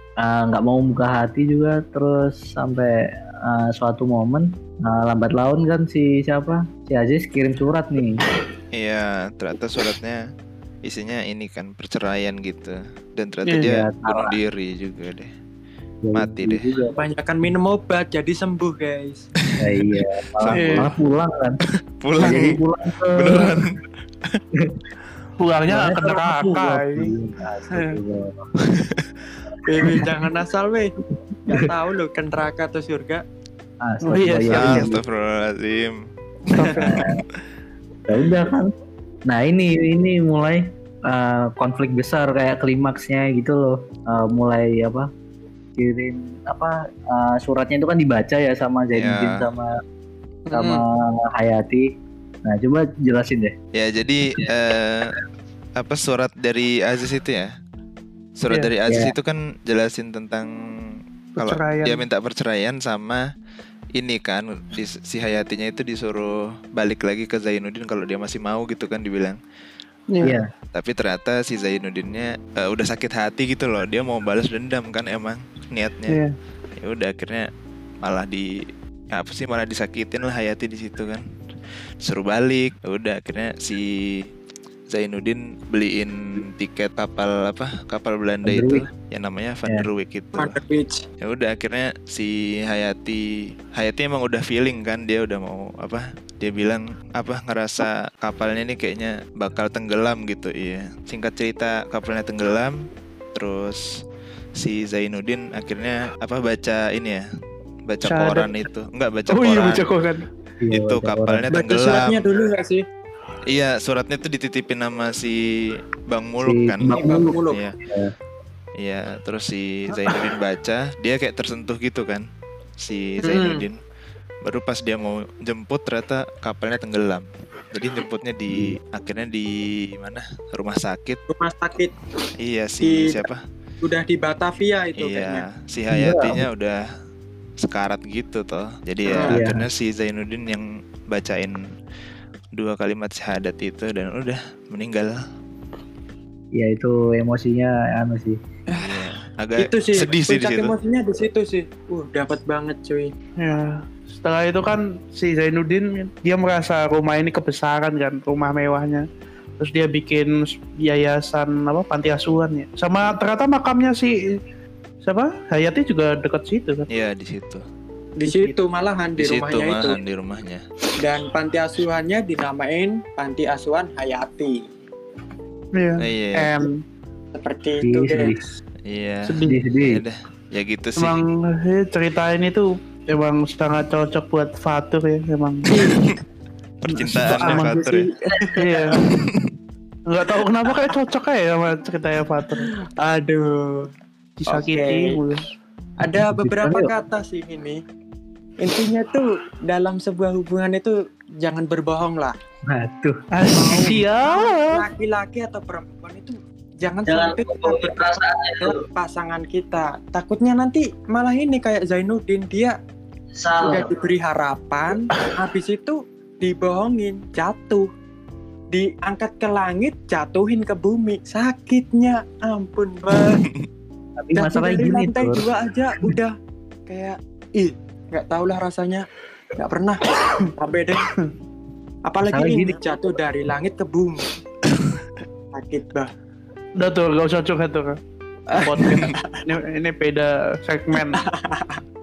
uh, nggak mau buka hati juga terus sampai uh, suatu momen uh, lambat laun kan si siapa si Aziz kirim surat nih Iya, ternyata suratnya isinya ini kan perceraian gitu. Dan ternyata Iya, dia iya, bunuh diri juga deh. Mati deh. juga. Kebanyakan minum obat jadi sembuh guys. Ya, iya malah, Iya. malah pulang kan Pulang jadi pulang ke beneran. pulangnya ke neraka ini. Jangan asal weh. Gak tahu loh ke neraka atau surga. Oh iya, Astagfirullah. siap, siap. Astagfirullahaladzim. ya udah kan nah ini ini mulai eh, konflik besar kayak klimaksnya gitu loh Eh, mulai apa kirim apa eh, suratnya itu kan dibaca ya sama Zainuddin Ya. sama sama Hayati nah coba jelasin deh Ya jadi eh, apa surat dari Aziz itu ya? Surat Iya. dari Aziz Iya. itu kan jelasin tentang kalau dia minta perceraian sama ini kan di- si Hayatinya itu disuruh balik lagi ke Zainuddin kalau dia masih mau gitu kan dibilang. iya Tapi ternyata si Zainuddinnya eh, udah sakit hati gitu loh. Dia mau balas dendam kan emang niatnya. Iya. Ya udah akhirnya malah di apa sih malah disakitin lah Hayati di situ kan. Suruh balik. Ya udah akhirnya si Zainuddin beliin tiket kapal apa kapal Belanda Van itu yang namanya Van der Wijk itu. Ya udah akhirnya si Hayati Hayati emang udah feeling kan dia udah mau apa dia bilang apa ngerasa kapalnya ini kayaknya bakal tenggelam gitu. Iya. Singkat cerita kapalnya tenggelam terus si Zainuddin akhirnya apa baca ini ya baca Syahadat. koran itu. Enggak baca Oh iya koran. baca koran. Iya, itu baca kapalnya Baca tenggelam. suratnya dulu nggak sih? Iya suratnya tuh dititipin sama si Bang Si Muluk kan Bang Bang Muluk. Iya. Iya. Iya, terus si Zainuddin baca, dia kayak tersentuh gitu kan. Si Hmm. Zainuddin. Baru pas dia mau jemput ternyata kapalnya tenggelam. Jadi jemputnya di akhirnya di mana? Rumah sakit. Rumah sakit Iya si Di- siapa? udah di Batavia itu kayaknya. Iya, si Hayatinya udah sekarat gitu toh. Jadi ya Iya. akhirnya si Zainuddin yang bacain dua kalimat syahadat itu dan udah meninggal. ya itu emosinya anu sih Iya. Agak Itu sih sedih sih di situ. emosinya di situ sih. Uh, dapat banget cuy. Ya, setelah itu kan si Zainuddin dia merasa rumah ini kebesaran kan, rumah mewahnya. Terus dia bikin yayasan apa panti asuhan ya. Sama ternyata makamnya si siapa? Hayati juga dekat situ kan. Iya di situ. Di situ malahan di, Di situ rumahnya itu. malahan di rumahnya. Dan panti asuhannya dinamain Panti Asuhan Hayati. Iya. Iya. And Seperti Sedih, itu sedih. guys. Iya. sedih sedih Ya udah, ya gitu sih. emang eh, cerita ini tuh emang sangat cocok buat Fatur ya emang. Percintaannya Emang Fatur ya. iya. Nggak tahu kenapa kayak cocok aja sama ceritanya Fatur. Aduh. Disakiti mulu. Ada beberapa kata sih ini. Intinya tuh dalam sebuah hubungan itu jangan berbohong lah. tuh Asia. Laki-laki atau perempuan itu jangan, Jangan sampai kita tuh. pasangan kita. Takutnya nanti malah ini kayak Zainuddin dia udah Salah. diberi harapan, habis itu dibohongin, jatuh. Diangkat ke langit, jatuhin ke bumi. Sakitnya ampun banget. tapi dari gini lantai tuh dua aja udah kayak ih nggak tau lah rasanya nggak pernah sampai deh apalagi Masalah ini gini. jatuh dari langit ke bumi sakit bah Udah tuh, gak usah curhat tuh. Podcast. ini, ini beda segmen.